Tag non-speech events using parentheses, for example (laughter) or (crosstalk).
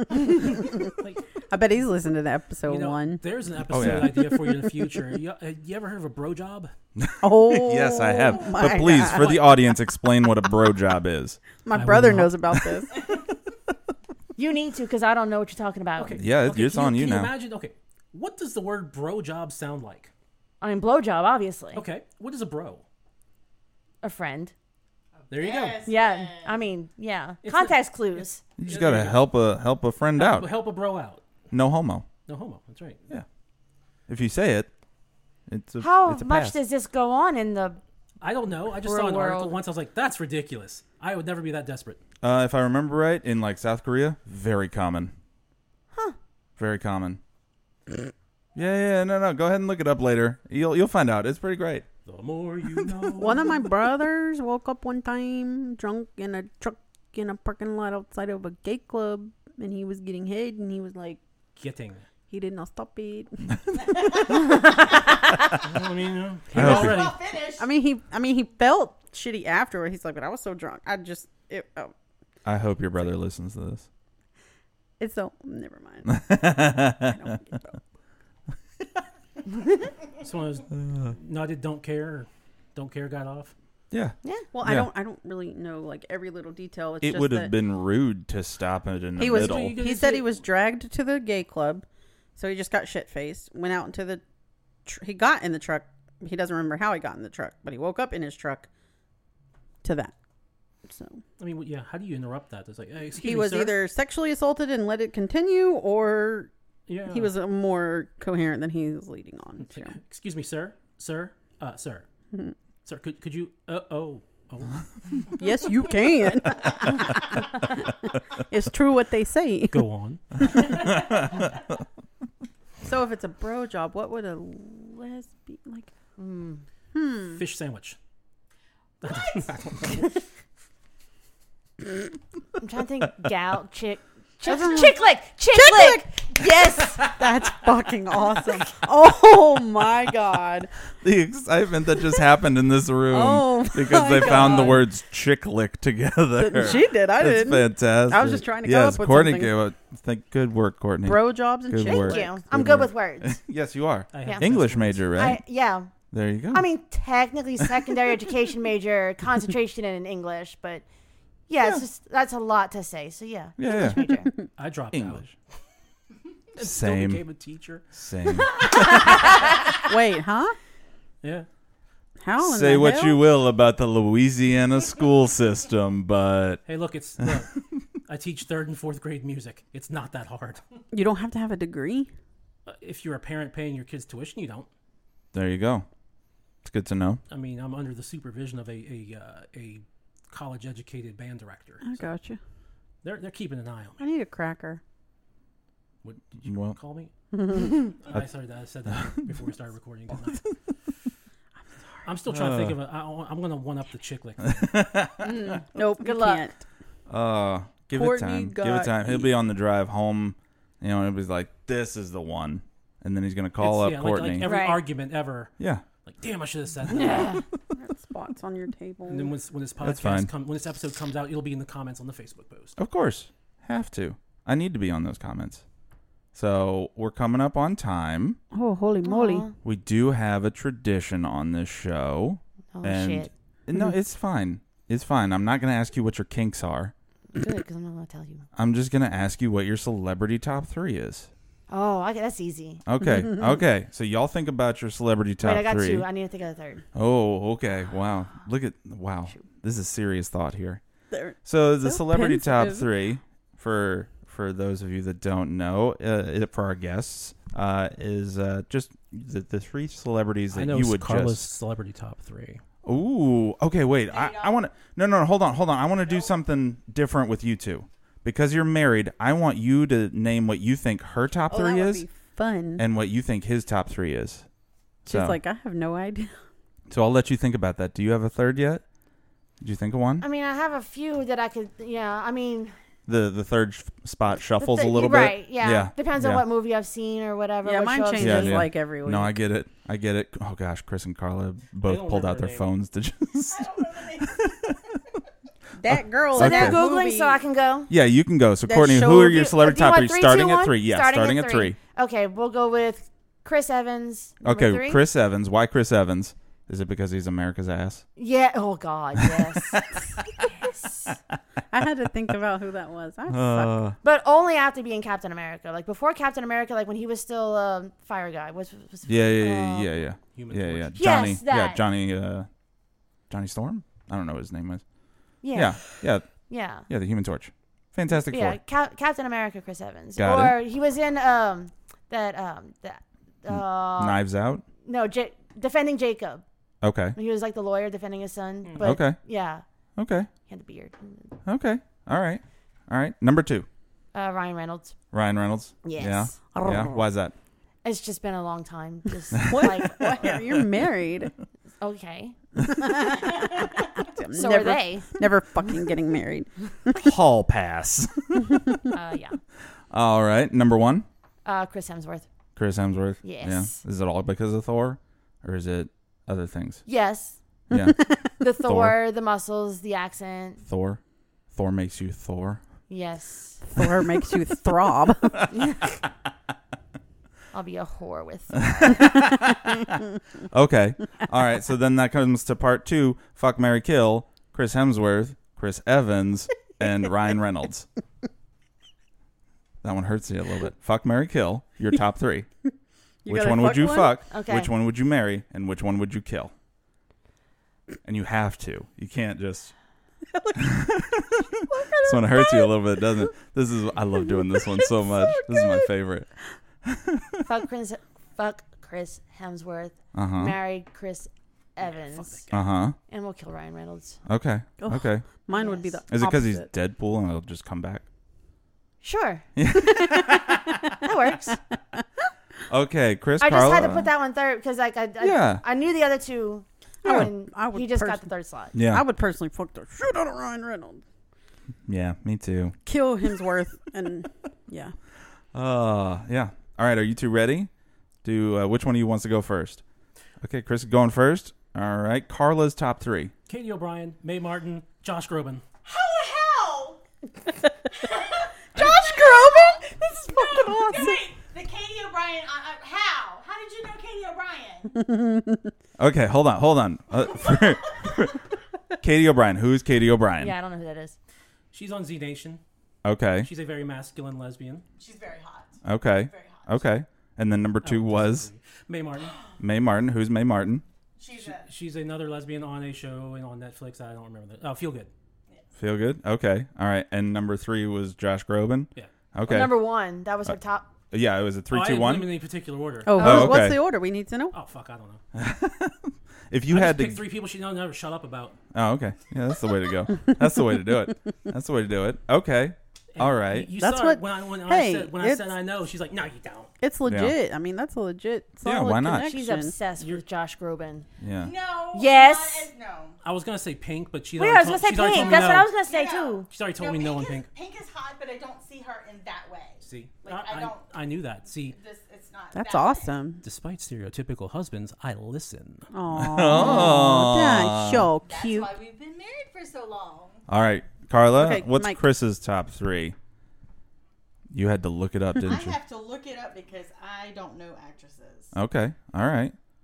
Like, I bet he's listened to the episode you know, one. there's an episode yeah. idea for you (laughs) in the future. You, uh, you ever heard of a bro job? (laughs) Oh, Yes, I have. my but please, God. for the audience, explain what a (laughs) bro job is. my will brother not- knows about (laughs) this. You need to because I don't know what you're talking about. Okay. Yeah, it- okay, it's can on you can now. Imagine. Okay, what does the word bro job sound like? I mean, blowjob, obviously. Okay, what is a bro? A friend. There you Yes. Yeah. I mean, yeah. not- Context clues. You just gotta help a help a friend go. out. Help a bro out. No homo. No homo. That's right. If you say it, it's a, How it's a much pass. does this go on in the I don't know. I just Bro saw an article world. once. I was like, that's ridiculous. I would never be that desperate. Uh, if I remember right, in like South Korea, very common. Huh. Very common. yeah, yeah, no, no. Go ahead and look it up later. You'll you'll find out. It's pretty great. The more you know. One of my brothers woke up one time drunk in a truck in a parking lot outside of a gay club, and he was getting hit, and he was like, getting. he did not stop it. I mean, uh, I hope Well, already. finished. I mean, he, I mean, he felt shitty afterward. He's like, but I was so drunk. I just it. Oh, I hope your brother listens to this. (laughs) it's so never mind. I don't give up. It's one of those nodded, don't care, or don't care, got Uh, off. Yeah. Yeah. Well, I Yeah. don't. I don't really know like every little detail. It's It just would that- have been rude to stop it in the he was middle. he said he was dragged to the gay club so he just got shit faced went out into the tr- he got in the truck he doesn't remember how he got in the truck but he woke up in his truck to that so I mean, yeah. How do you interrupt that? It's like, hey, excuse he me, was sir. either sexually assaulted and let it continue or yeah. he was uh, more coherent than he was leading on (clears throat) to. (laughs) Excuse me, sir, sir, uh, sir, Mm-hmm. sir. Could could you? Uh, oh, oh, yes you can (laughs) it's true what they say go on. so if it's a bro job what would a lesbian like (laughs) Fish sandwich. I'm trying to (laughs) think. Gal, chick, chick, Everyone- chick lick, chick, lick. Yes. That's fucking awesome. Oh my god. the excitement that just happened in this room Oh because my they found the God. words chick lick together. She did. I That's didn't. fantastic. I was just trying to come yes, up with Courtney something. gave up. Thank, good work, Courtney. Bro jobs and Good shit. work. Thank you. Like, I'm Good good with words. yes, you are. I have English those words. major, right? I, yeah. there you go. I mean, technically secondary education major, concentration in English, but yeah, It's just, that's a lot to say. So yeah, yeah, yeah. major. I dropped English. out. and (laughs) still Same. Became a teacher. Same. Wait, huh? Yeah. (laughs) How? in Say the what hell? you will about the Louisiana school system, but Hey, look, it's. Look, I teach third and fourth grade music. It's not that hard. You don't have to have a degree. Uh, If you're a parent paying your kids tuition, you don't. there you go. It's good to know. I mean, I'm under the supervision of a a, uh, a college educated band director. I got you. They're they're keeping an eye on me. I need a cracker. What did you Well- call me? Oh, I started that. I said (laughs) that before we started recording. Didn't I? I'm still trying to think Uh. of a. I, I'm gonna one up the chick lick. Nope. Good luck. Can't. Uh, give it Courtney time. Give got it time. He'll be on the drive home. You know, and he'll be like, "This is the one," and then he's gonna call It's- up yeah, like- Courtney. Like, every Right. argument ever. yeah, Like, damn, I should have said that. Spots on your table. and then when, when this That's fine. podcast comes, when this episode comes out, it'll be in the comments on the Facebook post. of course, have to. I need to be on those comments. So we're coming up on time. Oh, holy moly! We do have a tradition on this show. Oh and shit! No, it's fine. It's fine. I'm not going to ask you what your kinks are. Good, because I'm not gonna tell you. I'm just going to ask you what your celebrity top three is. Oh, okay, that's easy. (laughs) Okay. okay. So y'all think about your celebrity top Wait, I got three. two. I need to think of a third. oh, okay. Wow. Look at wow. This is serious thought here. There. So the So celebrity top pensive. three for for those of you that don't know, uh, it- for our guests, uh, is uh, just the, the three celebrities that you would just celebrity top three. Ooh. Okay. Wait. I, I want to. No. No. no, Hold on. Hold on. I want to do something different with you two, because you're married. I want you to name what you think her top Oh, three that would is be fun. and what you think his top three is. She's So, like, I have no idea. so I'll let you think about that. Do you have a third yet? Did you think of Uh, one? I mean, I have a few that I could. Yeah, I mean, The the third sh- spot the shuffles thi- a little right, bit. Yeah. Depends on Yeah. what movie I've seen or whatever. Yeah, what mine show I've changes Yeah, seen. yeah. like every week. No, I get it. I get it. Oh gosh, Chris and Carla both don't pulled out remember their the phones to just. (laughs) (laughs) that girl. So in they're that Okay. googling, movie- so I can go. Yeah, you can go. So That Courtney, show- who are Do you- your celebrity do you top three? want three, two, Starting at one? three. Yeah, starting at three. Okay, we'll go with Chris Evans. number Okay, three. Chris Evans. Why Chris Evans? Is it because he's America's ass? Yeah. Oh God. Yes. (laughs) yes. I had to think about who that was. I suck. Uh, But only after being Captain America. Like before Captain America, like when he was still um, fire guy. Was, was yeah, yeah, yeah, uh, yeah, yeah, yeah, Human yeah, torch. yeah. Johnny, yeah, that. Johnny, uh, Johnny Storm. I don't know what his name was. yeah. Yeah, Yeah. yeah, Yeah. yeah. The Human Torch. Fantastic Four. Cap- Captain America, Chris Evans. Got or he was in um that um that uh Knives Out. no Ja- defending Jacob. Okay, He was like the lawyer defending his son. But Okay. Yeah. okay, He had the beard. okay. All right, all right. Number two, Uh, Ryan Reynolds. Ryan Reynolds. Yes. Yeah, yeah. Why is that? It's just been a (laughs) long time. Just like (laughs) Why- You're (laughs) married. okay. I'm So never, are they. Never fucking getting married. Hall pass. Uh, yeah. (laughs) all right, number one, Uh, Chris Hemsworth. Chris Hemsworth. Yes. (laughs) Yeah. Is it all because of Thor, or is it other things? Yes. Yeah. Thor. The Thor, the muscles, the accent. Thor. Thor makes you Thor. Yes. Thor makes you throb. (laughs) I'll be a whore with (laughs) Okay. All right. So then that comes to part two. Fuck Mary Kill, Chris Hemsworth, Chris Evans, and Ryan Reynolds. That one hurts you a little bit. Fuck Mary Kill, your top three. You which gotta one would fuck you one? fuck? Okay. Which one would you marry? And which one would you kill? And you have to. You can't just This one hurts you a little bit, doesn't it? This is I love doing this one so much. This is my favorite. fuck Chris, fuck Chris Hemsworth, Uh huh. marry Chris Evans, Uh huh. and we'll kill Ryan Reynolds. Okay. Ugh. Okay. Mine would be the. Is it because he's opposite. Deadpool and it'll just come back? (laughs) Sure, that works. Okay, Chris. I just had to Carlisle. put that one third because like I, I, Yeah. I knew the other two. I would- and I would he just pers- got the third (laughs) slot. Yeah. I would personally fuck the shit out of Ryan Reynolds. yeah. Me too. Kill Hemsworth (laughs) and yeah. Uh. Yeah. All right. Are you two ready? Do uh, which one of you wants to go first? Okay, Chris, going first. All right. Carla's top three. Katie O'Brien, Mae Martin, Josh Groban. How the (laughs) hell? Josh Groban. This is fucking Wait, awesome. wait, the Katie O'Brien. Uh, uh, how? How did you know Katie O'Brien? Okay, hold on, hold on. Uh, (laughs) for- Katie O'Brien. Who's Katie O'Brien? (laughs) Yeah, I don't know who that is. She's on Z Nation. Okay. She's a very masculine lesbian. She's very hot. Okay. Very hot. Okay. And then number two was Mae Martin. Mae Martin. Who's Mae Martin? She's a. She's another lesbian on a show and on Netflix. I don't remember that. Oh, Feel Good. Feel good. Okay. All right. And number three was Josh Groban. Yeah. Okay. Oh, Number one, that was her top. yeah. It was a three, oh, I two, didn't put one. them in any particular order. Oh, Oh, what's okay. the order? We need to know. Oh, fuck, I don't know. If you I had just to picked three people she don't never shut up about. Oh, okay. Yeah, that's the way to go. That's the way to do it. That's the way to do it. (laughs) Okay. All right. You, you That's saw what- it when I, when hey, I said when I said it's- I know. She's like, no, you don't. It's legit. I mean, that's a legit. Yeah, Solid why not? Connection. She's obsessed You're- with Josh Groban. Yeah. No. Yes. not as- no. I was gonna say Pink, but she's Wait, already I was gonna told- say she's pink. already told me That's what no. I was gonna say No. too. She's already told no, me no on pink Pink. is, Pink is hot, but I don't see her in that way. See, Like, I, I I- don't- I knew that. See, This, it's not. That's that way. awesome. despite stereotypical husbands, I listen. Oh, that's so That's cute. why we've been married for so long. All right, Carla. Okay, what's Mike. Chris's top three? You had to look it up, I didn't you? have to look it up because I don't know actresses. Okay. All right.